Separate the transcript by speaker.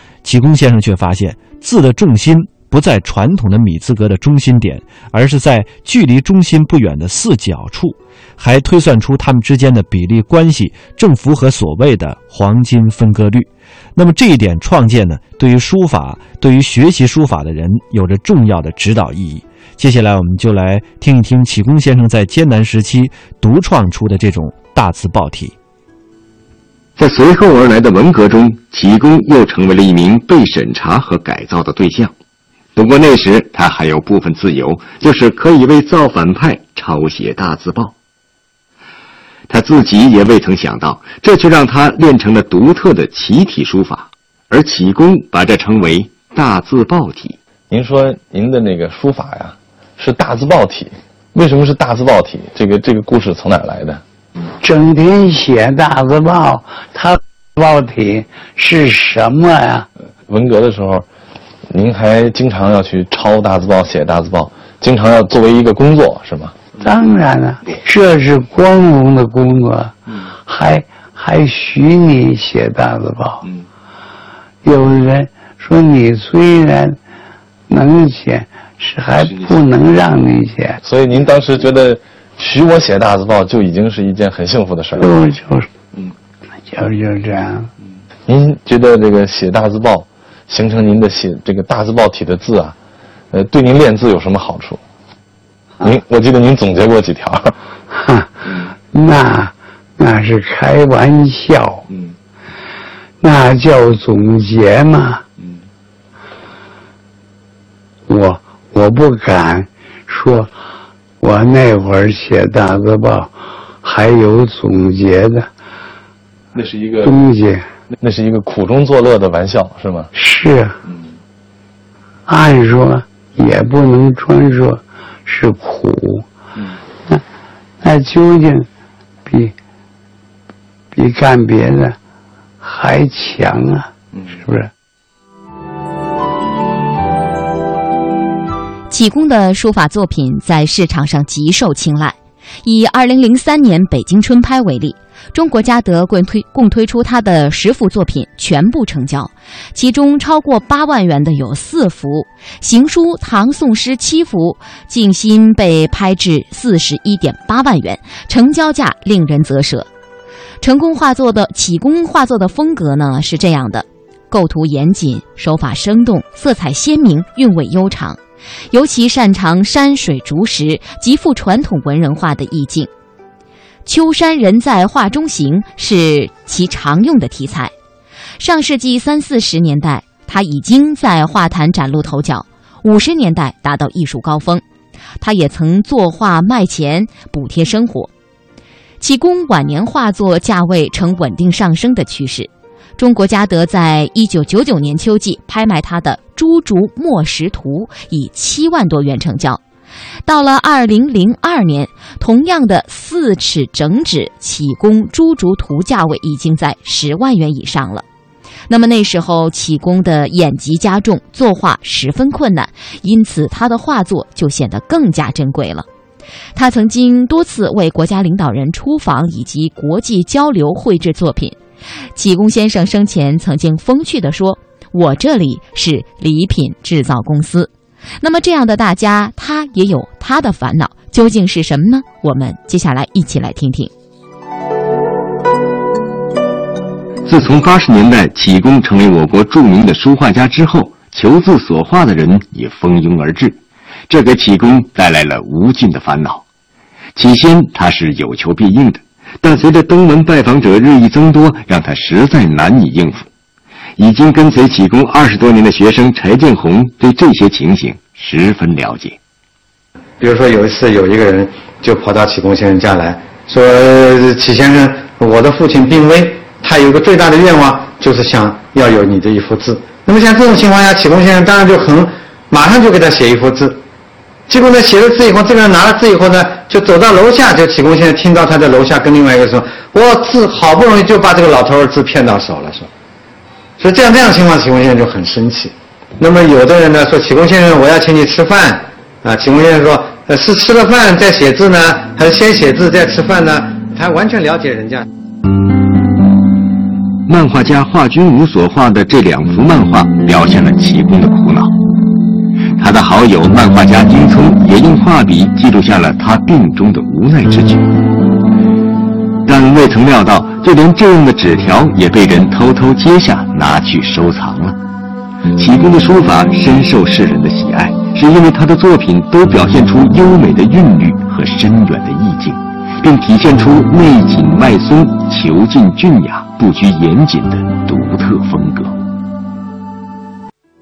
Speaker 1: 启功先生却发现，字的重心。不在传统的米字格的中心点，而是在距离中心不远的四角处，还推算出它们之间的比例关系正符合所谓的黄金分割率。那么这一点创建呢，对于书法，对于学习书法的人有着重要的指导意义。接下来，我们就来听一听启功先生在艰难时期独创出的这种大字报体。
Speaker 2: 在随后而来的文革中，启功又成为了一名被审查和改造的对象。不过那时他还有部分自由，就是可以为造反派抄写大字报。他自己也未曾想到，这却让他练成了独特的奇体书法，而启功把这称为大字报体。
Speaker 3: 您说您的那个书法呀，是大字报体，为什么是大字报体？这个这个故事从哪来的？
Speaker 4: 整天写大字报，他报体是什么呀？
Speaker 3: 文革的时候。您还经常要去抄大字报、写大字报，经常要作为一个工作，是吗？
Speaker 4: 当然了，这是光荣的工作，还还许你写大字报。有人说你虽然能写，是还不能让你写。
Speaker 3: 所以您当时觉得许我写大字报就已经是一件很幸福的事儿。
Speaker 4: 就就是，嗯，就就这样。
Speaker 3: 您觉得这个写大字报？形成您的写这个大字报体的字啊，呃，对您练字有什么好处？您我记得您总结过几条，
Speaker 4: 哈，那那是开玩笑，嗯，那叫总结吗，嗯，我我不敢说，我那会儿写大字报还有总结的，
Speaker 3: 那是一个
Speaker 4: 东西。
Speaker 3: 那是一个苦中作乐的玩笑，是吗？
Speaker 4: 是。按说也不能专说是苦。那那究竟比比干别的还强啊？是不是？
Speaker 5: 启功的书法作品在市场上极受青睐。以二零零三年北京春拍为例。中国嘉德共推共推出他的十幅作品全部成交，其中超过八万元的有四幅，行书唐宋诗七幅，静心被拍至四十一点八万元，成交价令人啧舌。成功画作的启功画作的风格呢是这样的：构图严谨，手法生动，色彩鲜明，韵味悠长。尤其擅长山水竹石，极富传统文人画的意境。秋山人在画中行是其常用的题材。上世纪三四十年代，他已经在画坛崭露头角；五十年代达到艺术高峰。他也曾作画卖钱补贴生活。启功晚年画作价位呈稳定上升的趋势。中国嘉德在一九九九年秋季拍卖他的《朱竹墨石图》，以七万多元成交。到了二零零二年，同样的四尺整纸启功朱竹图价位已经在十万元以上了。那么那时候启功的眼疾加重，作画十分困难，因此他的画作就显得更加珍贵了。他曾经多次为国家领导人出访以及国际交流绘制作品。启功先生生前曾经风趣地说：“我这里是礼品制造公司。”那么这样的大家，他也有他的烦恼，究竟是什么呢？我们接下来一起来听听。
Speaker 2: 自从八十年代启功成为我国著名的书画家之后，求字所画的人也蜂拥而至，这给启功带来了无尽的烦恼。起先他是有求必应的，但随着登门拜访者日益增多，让他实在难以应付。已经跟随启功二十多年的学生柴建红对这些情形十分了解。
Speaker 6: 比如说有一次，有一个人就跑到启功先生家来说：“启先生，我的父亲病危，他有个最大的愿望，就是想要有你的一幅字。那么像这种情况下，启功先生当然就很马上就给他写一幅字。结果呢，写了字以后，这个人拿了字以后呢，就走到楼下，就启功先生听到他在楼下跟另外一个说：‘我字好不容易就把这个老头儿字骗到手了。’说。”所以这样这样情况，启功先生就很生气。那么有的人呢说：“启功先生，我要请你吃饭。”啊，启功先生说：“呃，是吃了饭再写字呢，还是先写字再吃饭呢？”他完全了解人家。
Speaker 2: 漫画家华君武所画的这两幅漫画，表现了启功的苦恼。他的好友漫画家丁聪也用画笔记录下了他病中的无奈之举。但未曾料到，就连这样的纸条也被人偷偷揭下，拿去收藏了。启功的书法深受世人的喜爱，是因为他的作品都表现出优美的韵律和深远的意境，并体现出内紧外松、遒劲俊雅、不拘严谨的独特风格。